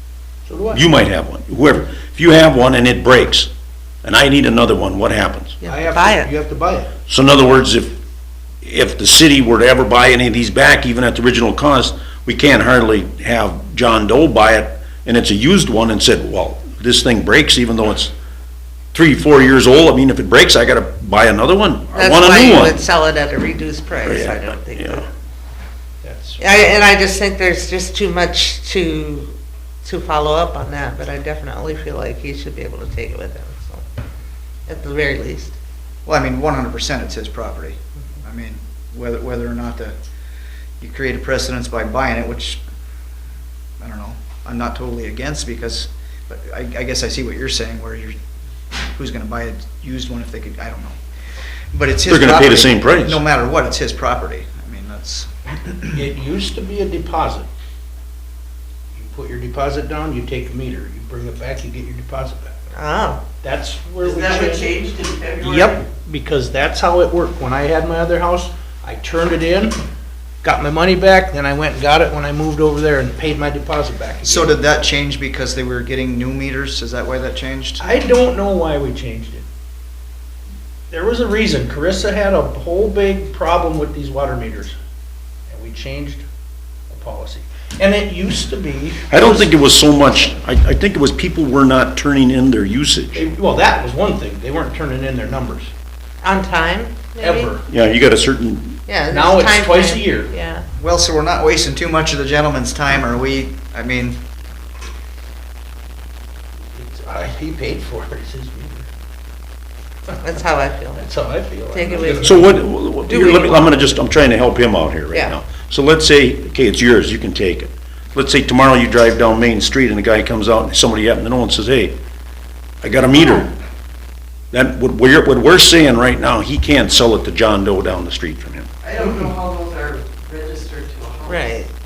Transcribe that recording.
So do I. You might have one, whoever. If you have one and it breaks, and I need another one, what happens? You I have to buy it. You have to buy it. So in other words, if, if the city were to ever buy any of these back, even at the original cost, we can't hardly have John Doe buy it, and it's a used one, and said, well, this thing breaks even though it's three, four years old, I mean, if it breaks, I gotta buy another one. I That's want why a new you one. would sell it at a reduced price, I Yeah, don't think. yeah. that- That's, I, and I just think there's just too much to, to follow up on that, but I definitely feel like he should be able to take it with him, so, at the very least. Well, I mean, one hundred percent it's his property. I mean, whether, whether or not the, you create a precedence by buying it, which, I don't know, I'm not totally against because, but I, I guess I see what you're saying where you're, who's gonna buy a used one if they could, I don't know. But it's his They're gonna pay the property. same price. No matter what, it's his property. I mean, that's, it used to be a deposit. You put your deposit down, you take a meter, you bring it back, you get your deposit back. Oh, That's where Is we that what changed. changed in February? Yep, because that's how it worked. When I had my other house, I turned it in, got my money back, then I went and got it when I moved over there and paid my deposit back. again. so did that change because they were getting new meters? Is that why that changed? I don't know why we changed it. There was a reason. Carissa had a whole big problem with these water meters, and we changed the policy. And it used to be. I don't think it was so much, I, I think it was people were not turning in their usage. Well, that was one thing. They weren't turning in their numbers, on time, maybe? ever. Yeah, you got a certain, Yeah. there's Now it's time twice a frame. year. Yeah. Well, so we're not wasting too much of the gentleman's time, are we? I mean, It's- I- He paid for it, it's his meter. That's how I feel. That's how I feel. Take it with you. so what, what- Do here, let we- me, I'm gonna just, I'm trying to help him out here Yeah. right now. So let's say, okay, it's yours, you can take it. Let's say tomorrow you drive down Main Street and a guy comes out, and somebody you happen to know and says, hey, I got a meter. That, what we're, what we're saying right now, he can't sell it to John Doe down the street from him. I don't know how those are registered to a house. Right.